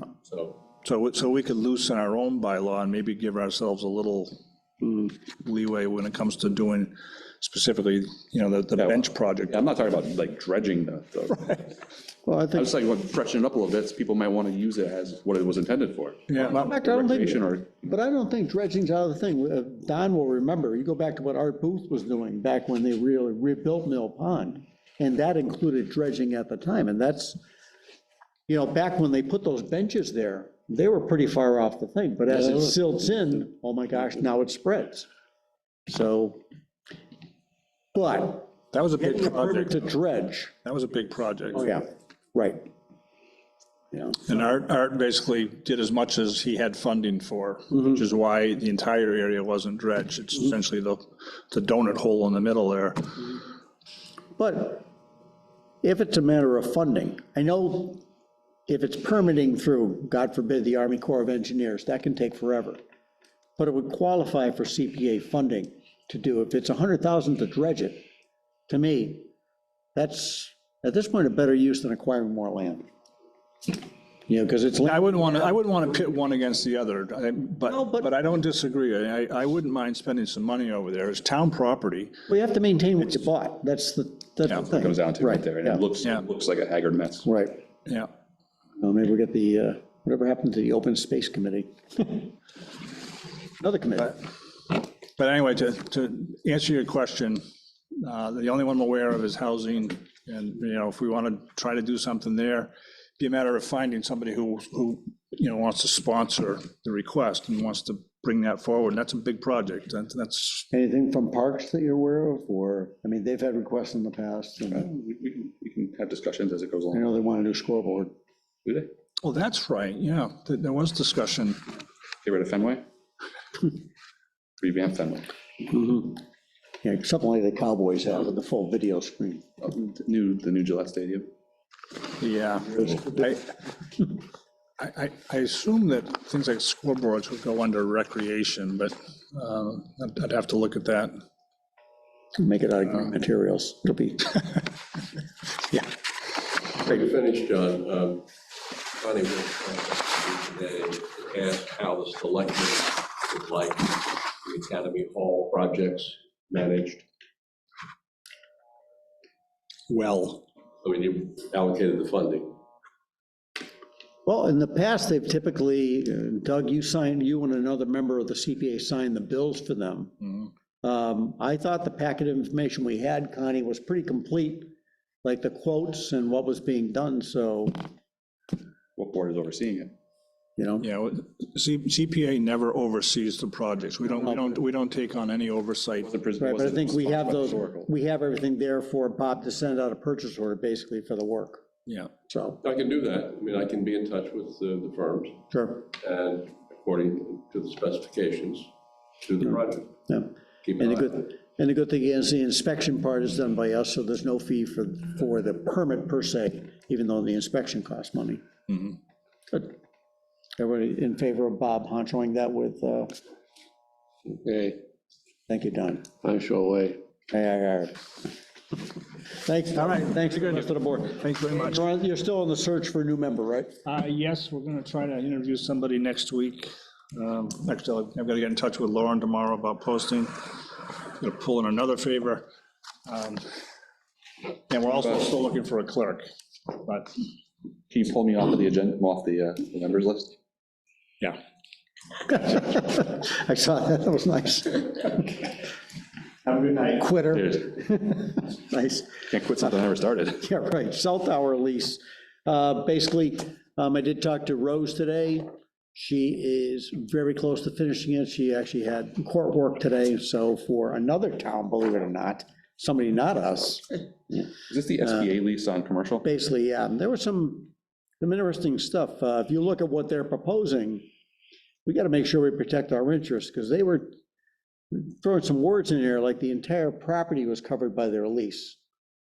So, So, we- so we could loosen our own bylaw and maybe give ourselves a little leeway when it comes to doing specifically, you know, the, the bench project. Yeah, I'm not talking about like dredging the, the- Well, I I think, was like, well, freshen it up a little bit, so people might want to use it as what it was intended for. Yeah, In fact, I don't Recreation think, or, but I don't think dredging's out of the thing. Uh, Don will remember, you go back to what Art Booth was doing back when they really rebuilt Mill Pond. And that included dredging at the time, and that's, you know, back when they put those benches there, they were pretty far off the thing, but as it silts in, oh my gosh, now it spreads. So, but that was a big getting a permit project, to dredge, Oh, that was a big project. yeah, right. Yeah. And Art, Art basically did as much as he had funding for, Mm-hmm. which is why the entire area wasn't dredged. It's essentially the, the donut hole in the middle there. But if it's a matter of funding, I know if it's permitting through, God forbid, the Army Corps of Engineers, that can take forever. But it would qualify for CPA funding to do, if it's 100,000 to dredge it, to me, that's, at this point, a better use than acquiring more land. You know, because it's, I land- wouldn't want to, I wouldn't want to pit one against the other, I- but, No, but- but I don't disagree. I, I wouldn't mind spending some money over there. It's town property. we have to maintain what you bought, that's the, that's Yeah, the it thing. goes down to right there, and yeah. it looks, Yeah. it looks like a haggard mess. Right. Yeah. Well, maybe we'll get the, uh, whatever happened to the Open Space Committee? Another committee. But anyway, to, to answer your question, uh, the only one I'm aware of is housing. And, you know, if we want to try to do something there, be a matter of finding somebody who, who, you know, wants to sponsor the request and wants to bring that forward. And that's a big project. And that's, Anything from parks that you're aware of, or, I mean, they've had requests in the past, and We we can, we can have discussions as it goes I along. know they want a new scoreboard. Do they? oh, that's right. Yeah, There- there was discussion. Get rid of Fenway? Revamp Fenway. Yeah, something like the Cowboys have with the full video screen. Uh, the New, the new Gillette Stadium. Yeah. I, I, I assume that things like scoreboards would go under recreation, but uh, I'd- I'd have to look at that. Make it out of green materials. It'll be, Yeah. to finish, John, um, Bonnie will contact you today and ask how the selectmen would like the Academy Hall projects managed. Well. I mean, you allocated the funding. well, in the past, they've typically, uh, Doug, you signed, you and another member of the CPA signed the bills for them. Mm-hmm. Um, I thought the packet of information we had, Connie, was pretty complete, like the quotes and what was being done, so, What board is overseeing it? you know. Yeah, well, C- CPA never oversees the projects. We don't, we don't, we don't take on any oversight. The prison- Right, but I wasn't think we have sponsored by those, Oracle. we have everything there for Bob to send out a purchase order basically for the work, Yeah. so. I can do that. I mean, I can be in touch with the the firms Sure. and according to the specifications to the project. Yeah, Keep and an the eye on it. good, and the good thing is the inspection part is done by us, so there's no fee for, for the permit per se, even though the inspection costs money. Mm-hmm. Good. Everybody in favor of Bob honchoing that with, uh, Okay, thank you, Don. I shall wait. Aye, aye, aye. Thanks, all right, thanks again to the board. Thanks very much. You're on- You're still on the search for a new member, right? Uh, Yes, we're going to try to interview somebody next week. Um, Actually, I've got to get in touch with Lauren tomorrow about posting. Going to pull in another favor. Um, And we're also still looking for a clerk, but, Can you pull me off of the agenda, off the, uh, the members list? yeah. I saw that, that was nice. Have a good night. Quitter, Dude, nice. Can't quit something I never started. Yeah, right, cell tower lease. Uh, Basically, um, I did talk to Rose today. She is very close to finishing it. She actually had court work today, so for another town, believe it or not, somebody not us. Is this the SBA lease on commercial? Basically, yeah, and there was some, some interesting stuff. Uh, If you look at what they're proposing, we got to make sure we protect our interests, because they were throwing some words in there, like the entire property was covered by their lease.